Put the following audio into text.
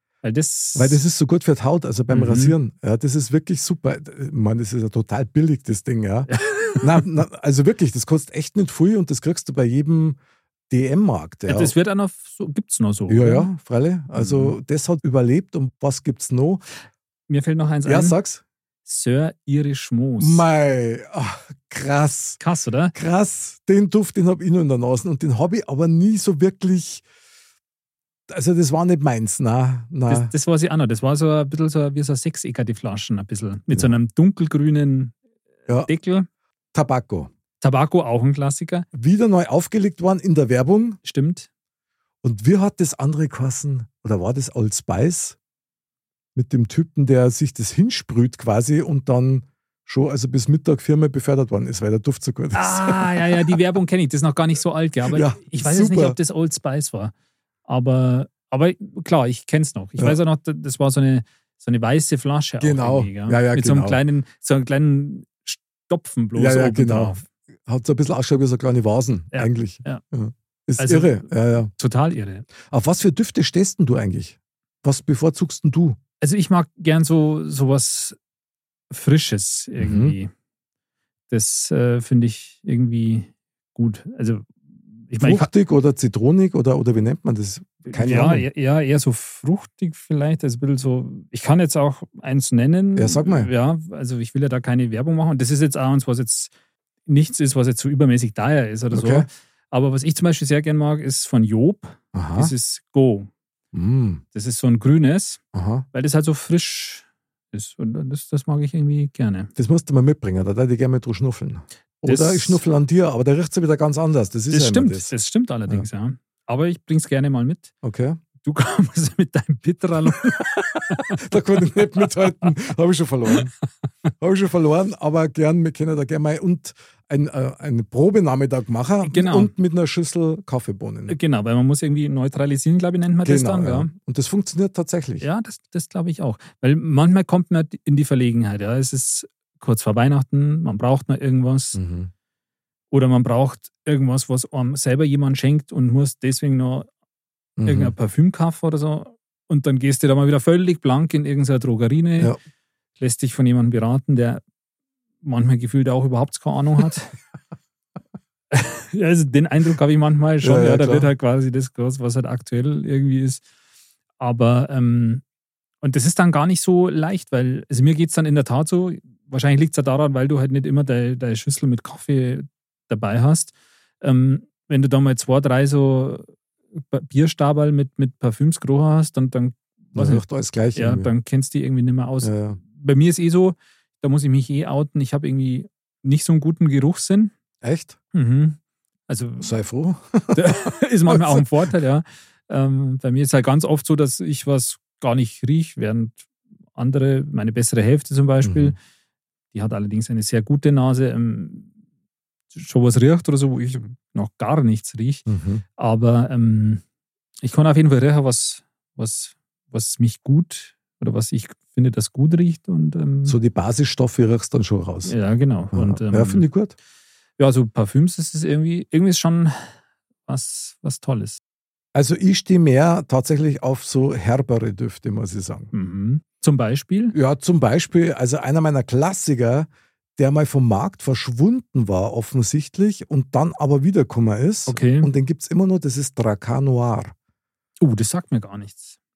Weil das, Weil das ist so gut für die Haut, also beim Mhm. Rasieren. Ja, das ist wirklich super. Ich meine, das ist ja total billig, das Ding, ja. na, na, also wirklich, das kostet echt nicht viel und das kriegst du bei jedem DM-Markt. Ja. ja, das Mhm. wird auch noch so, gibt es noch so. ja, oder? ja, freilich. Also das hat überlebt und was gibt's noch? Mir fällt noch eins Ja, ein. sag's. Sir Irish Moos. Mei, ach, krass. Krass, oder? Krass, den Duft, den habe ich nur in der Nase und den habe ich aber nie so wirklich. Also, das war nicht meins, na, na. Das, das war sie auch noch. Das war so ein bisschen so wie so ein sechsecker, die Flaschen, ein bisschen. Mit so Ja. einem dunkelgrünen Ja. Deckel. Tabako. Tabako auch ein Klassiker. Wieder neu aufgelegt worden in der Werbung. Stimmt. Und wie hat das andere Kassen, oder war das Old Spice? Mit dem Typen, der sich das hinsprüht quasi und dann schon also bis Mittag Firma befördert worden ist, weil der Duft so gut ist. Ah, ja, ja, die Werbung kenne ich. Das ist noch gar nicht so alt, ja. Aber Ja, ich weiß jetzt nicht, super. ob das Old Spice war. Aber, aber klar, ich kenne es noch. Ich Ja. weiß auch noch, das war so eine, so eine weiße Flasche. auch Genau. irgendwie, gell? Ja, ja, Mit so einem genau. kleinen, so einem kleinen Stopfen bloß Ja, ja, oben genau. drauf. Hat so ein bisschen ausgeschaut wie so kleine Vasen Ja, eigentlich. ja. Ist Also- irre. Ja, ja. Total irre. Auf was für Düfte stehst denn du eigentlich? Was bevorzugst denn du? Also ich mag gern so sowas Frisches irgendwie. Mhm. Das äh, finde ich irgendwie gut. Also ich meine, ich, Fruchtig oder zitronig oder, oder wie nennt man das? Keine ja, Ahnung. eher- ja, eher so fruchtig vielleicht. Also ein bisschen so, ich kann jetzt auch eins nennen. Ja, sag mal. Ja, also ich will ja da keine Werbung machen. Und das ist jetzt auch eins, was jetzt nichts ist, was jetzt so übermäßig daher ist oder Okay. so. Aber was ich zum Beispiel sehr gern mag, ist von Job. Aha. Das ist Go. Mm, Das ist so ein grünes, aha. weil das halt so frisch ist. Und das, das mag ich irgendwie gerne. Das musst du mal mitbringen, da würde ich gerne mit drüber schnuffeln. Oder Das- ich schnuffel an dir, aber da riecht ja wieder ganz anders. Das ist Das ja stimmt, Immer das. das. stimmt allerdings, ja. Aber ich bring's gerne mal mit. Okay. Du kommst mit deinem Bitteralum. Da konnte ich nicht mithalten. Habe ich schon verloren. Habe ich schon verloren, aber gern, wir können da gerne mal und ein, äh, einen Probenachmittag machen Genau. und mit einer Schüssel Kaffeebohnen. genau, weil man muss irgendwie neutralisieren, glaube ich, nennt man das dann, Genau, ja. ja. Und das funktioniert tatsächlich. Ja, das, das glaube ich auch. Weil manchmal kommt man in die Verlegenheit. Ja. Es ist kurz vor Weihnachten, man braucht noch irgendwas Mhm. oder man braucht irgendwas, was einem selber jemand schenkt und muss deswegen noch irgendein Mhm. Parfüm kaufen oder so. Und dann gehst du da mal wieder völlig blank in irgendeiner Drogerie, rein, Ja. lässt dich von jemandem beraten, der manchmal gefühlt auch überhaupt keine Ahnung hat. Ja, also den Eindruck habe ich manchmal schon. Ja, Ja, ja, da klar. wird halt quasi das groß, was halt aktuell irgendwie ist. Aber, ähm, und das ist dann gar nicht so leicht, weil also mir geht es dann in der Tat so, wahrscheinlich liegt es ja daran, weil du halt nicht immer deine deine Schüssel mit Kaffee dabei hast. Ähm, wenn du da mal zwei, drei so Ba- Bierstaberl mit, mit Parfüms gerochen hast, dann, dann, Das weiß nicht, riecht alles gleich. ja, irgendwie. dann kennst du die irgendwie nicht mehr aus. ja, ja. Bei mir ist eh so, da muss ich mich eh outen, ich habe irgendwie nicht so einen guten Geruchssinn. Echt? Mhm. Also Sei froh. ist manchmal Also. auch ein Vorteil, ja. Ähm, bei mir ist halt ganz oft so, dass ich was gar nicht rieche, während andere, meine bessere Hälfte zum Beispiel, Mhm. die hat allerdings eine sehr gute Nase, ähm, schon was riecht oder so, wo ich noch gar nichts rieche. Mhm. Aber ähm, ich kann auf jeden Fall riechen, was, was, was mich gut oder was ich finde, das gut riecht. Und, ähm, So die Basisstoffe riechst dann schon raus. ja, genau. Und, ähm, ja, finde ich gut. ja, so Parfüms ist es irgendwie, irgendwie ist schon was, was Tolles. Also ich stehe mehr tatsächlich auf so herbere Düfte, muss ich sagen. Mhm. Zum Beispiel. Ja, zum Beispiel, also einer meiner Klassiker, der mal vom Markt verschwunden war, offensichtlich, und dann aber wiedergekommen ist. Okay. Und den gibt es immer nur, das ist Dracar Noir. Oh, das sagt mir gar nichts.